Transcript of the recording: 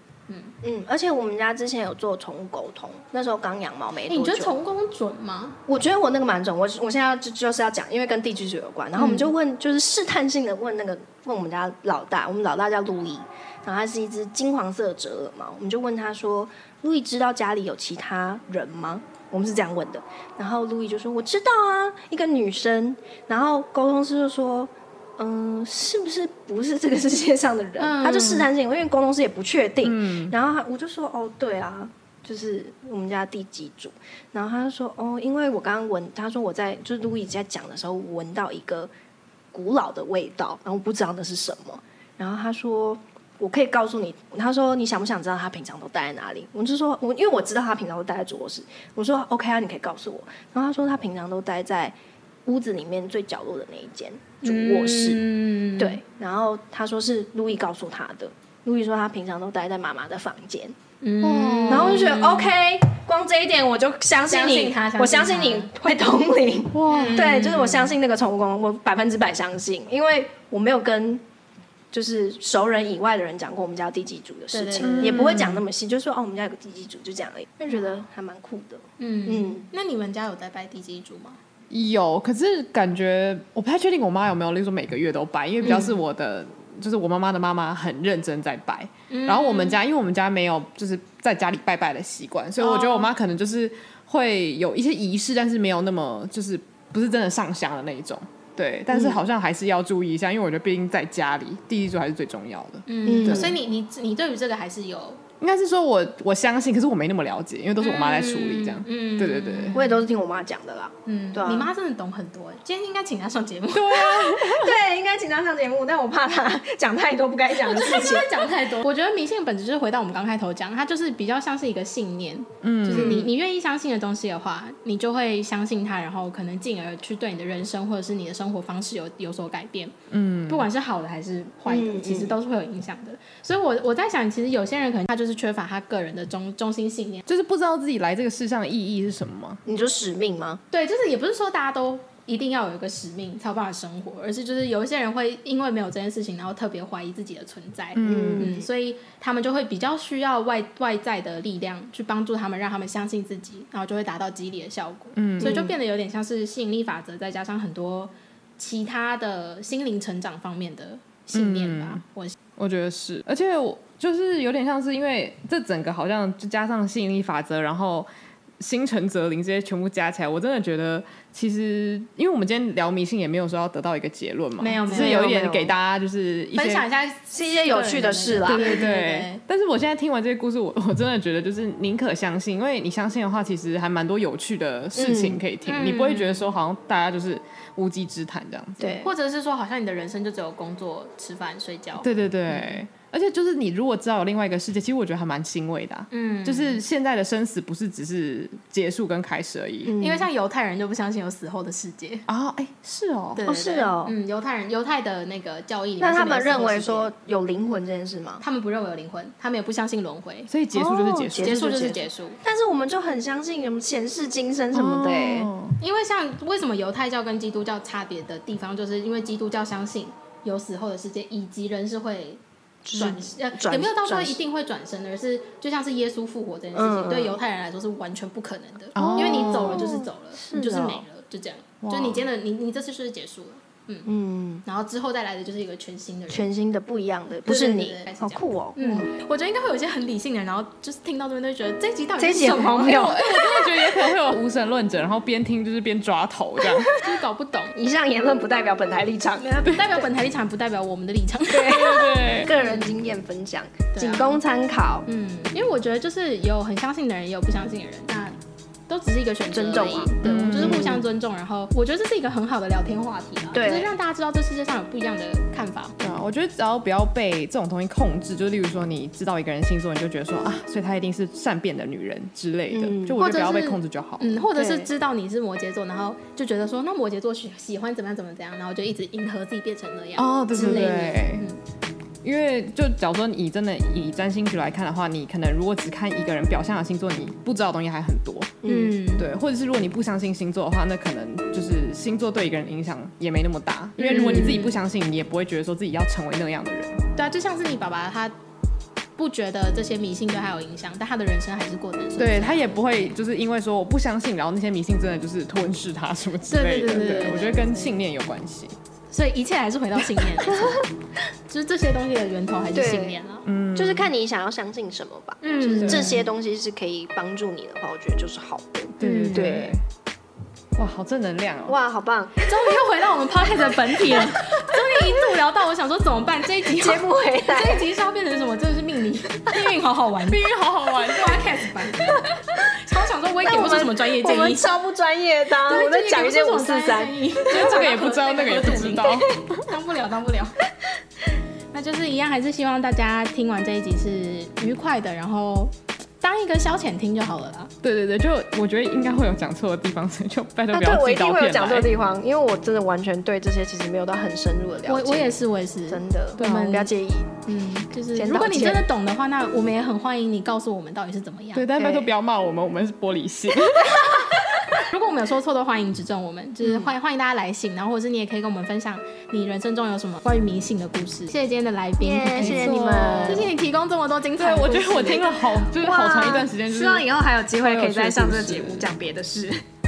嗯，而且我们家之前有做宠物沟通，那时候刚养猫哎、没多久。你觉得宠物公准吗？我觉得我那个蛮准，我我现在要就就是要讲，因为跟地居组有关。然后我们就问，就是试探性的问那个问我们家老大，我们老大叫路易，然后它是一只金黄色的折耳猫。我们就问他说：“路易知道家里有其他人吗？”我们是这样问的。然后路易就说：“我知道啊，一个女生。”然后沟通师就说。嗯，是不是不是这个世界上的人？嗯他就试探性，因为沟通师也不确定。嗯，然后他我就说哦，对啊，就是我们家第几组。然后他就说哦，因为我刚刚闻，他说我在就是路易在讲的时候闻到一个古老的味道，然后我不知道那是什么。然后他说我可以告诉你，他说你想不想知道他平常都待在哪里？我就说我因为我知道他平常都待在主卧室，我说 OK 啊，你可以告诉我。然后他说他平常都待在屋子里面最角落的那一间主卧室。嗯，对，然后他说是路易告诉他的。路易说他平常都待在妈妈的房间，嗯然后我就觉得 OK，光这一点我就相信相你，信他嗯我相相信信他你会通灵。哇，对，就是我相信那个宠物公，我百分之百相信，因为我没有跟就是熟人以外的人讲过我们家地基组的事情，对对对也不会讲那么细，就说哦我们家有个地基组就这样而已，就觉得还蛮酷的。嗯嗯那你们家有在拜地基主吗？有，可是感觉我不太确定我妈有没有，例如说每个月都拜，因为比较是我的，嗯就是我妈妈的妈妈很认真在拜。然后我们家，因为我们家没有就是在家里拜拜的习惯，所以我觉得我妈可能就是会有一些仪式，但是没有那么就是不是真的上香的那一种。对，但嗯是好像还是要注意一下，因为我觉得毕竟在家里，第一柱还是最重要的。嗯，对所以你你你对于这个还是有应该是说我我相信，可是我没那么了解，因为都是我妈在处理这样。嗯，对对对，我也都是听我妈讲的啦。嗯，对啊你妈真的懂很多，今天应该请她上节目，对，应该请她上节目，但我怕她讲太多不该讲的事情。讲太多。我觉得迷信的本质就是回到我们刚开头讲，它就是比较像是一个信念，嗯，就是你你愿意相信的东西的话，你就会相信它，然后可能进而去对你的人生或者是你的生活方式有有所改变，嗯，不管是好的还是坏的，嗯其实都是会有影响的。所以我我在想，其实有些人可能他就是缺乏他个人的中中心信念，就是不知道自己来这个世上的意义是什么吗？ 你就使命吗？对，就是也不是说大家都一定要有一个使命才有办法生活，而是就是有一些人会因为没有这件事情，然后特别怀疑自己的存在。嗯，所以他们就会比较需要外外在的力量去帮助他们，让他们相信自己，然后就会达到激励的效果。嗯，所以就变得有点像是吸引力法则，再加上很多其他的心灵成长方面的信念嗯吧。我我觉得是，而且我就是有点像是因为这整个好像就加上吸引力法则，然后心诚则灵这些全部加起来，我真的觉得其实因为我们今天聊迷信也没有说要得到一个结论嘛，没有只是没有有一没点有给大家就是一些分享一下是一些有趣的事啦个人的那个对对对对。但是我现在听完这些故事，我我真的觉得就是宁可相信，因为你相信的话，其实还蛮多有趣的事情可以听，嗯你不会觉得说好像大家就是无稽之谈这样子。对，或者是说，好像你的人生就只有工作、吃饭、睡觉。对对对，而且就是你如果知道有另外一个世界，其实我觉得还蛮欣慰的啊、嗯，就是现在的生死不是只是结束跟开始而已。因嗯为像犹太人就不相信有死后的世界。啊，哎、是哦，对对哦对是哦嗯，犹太人犹太的那个教义里面那是他没有死后们认为世界说，有灵魂这件事吗？他们不认为有灵魂，他们也不相信轮回，所以结束就是结束，哦结束就就是是结结束。但是我们就很相信什么前世今生什么的、欸哦因为像为什么犹太教跟基督教差别的地方，就是因为基督教相信有死后的世界，以及人是会是转呃转也没有到说转一定会转身的，而是就像是耶稣复活这件事情，嗯嗯对犹太人来说是完全不可能的，哦因为你走了就是走了，是你就是哦没了，就这样，就你真的你你这次就是结束了，嗯，然后之后再来的就是一个全新的人。全新的不一样的，不是你，对对对好酷哦、嗯，我觉得应该会有一些很理性的人，然后就是听到这边都会觉得这一集到这底一是集什很么？荒谬， 我真的觉得也可能会有无神论者，然后边听就是边抓头这样。就是搞不懂。以上言论不代表本台 立场，不代表本台立场，不代表我们的立场。 对对个人经验分享，啊仅供参考。嗯，因为我觉得就是有很相信的人，也有不相信的人，那都只是一个选择而已。尊重啊对，我们就是互相尊重。然后我觉得这是一个很好的聊天话题啊，对就是让大家知道这世界上有不一样的看法。对啊，我觉得只要不要被这种东西控制，就例如说你知道一个人星座，你就觉得说啊，所以她一定是善变的女人之类的，嗯就我觉得不要或者被是控制就好。嗯，或者是对知道你是摩羯座，然后就觉得说那摩羯座喜喜欢怎么样怎么样，然后就一直迎合自己变成那样哦对对之类的对嗯，因为就假如说你真的以占星学来看的话，你可能如果只看一个人表象的星座，你不知道的东西还很多。嗯，对，或者是如果你不相信星座的话，那可能就是星座对一个人影响也没那么大，因为如果你自己不相信，你也不会觉得说自己要成为那样的人。对啊，就像是你爸爸他不觉得这些迷信对他有影响，但他的人生还是过得很顺遂。对他也不会就是因为说我不相信，然后那些迷信真的就是吞噬他什么之类对对的。对对对我觉得跟信念有关系。所以一切还是回到信 念，没错就是这些东西的源头还是信念啊。嗯就是看你想要相信什么吧，嗯就是这些东西是可以帮助你的话，我觉得就是好的。对对嗯对。哇，好正能量哦！哇，好棒！终于又回到我们 p o c a s t 的本 体了，终于一度聊到我想说怎么办，这一集接不回来这一集是要变成什么？真的是命 理，命运好好玩命运好好 玩，，podcast 版。我想说， 我也给不出什么专业建我议们，超不专业的啊、对我在讲一些这五个也给不出什四么专三。 业建议就这个也不知道，那个也不知道。当不了，当不了。 那就是一样，还是希望大家听完这一集是愉快的，然后当一个消遣听就好了啦。对对对，就我觉得应该会有讲错的地方，所以就拜托啊，不对，要我寄一定刀会有片讲错来。地方，因为我真的完全对这些其实没有到很深入的了我解。我也是，我也是，真的，对啊对我们们不要介意。嗯，就是先道歉如果你真的懂的话，那我们也很欢迎你告诉我们到底是怎么样。对，但拜托对不要骂我们，我们是玻璃心。如果我们有说错的，欢迎指正我们，嗯就是欢迎欢迎大家来信，然后或者是你也可以跟我们分享你人生中有什么关于迷信的故事。谢谢今天的来宾，耶，谢谢你谢们。谢你提供这么多精彩 对的，故 我事。觉得我听了好，就是好长一段时间，就是希望以后还有机会可以再上好这有个趣的节故目事讲别的事。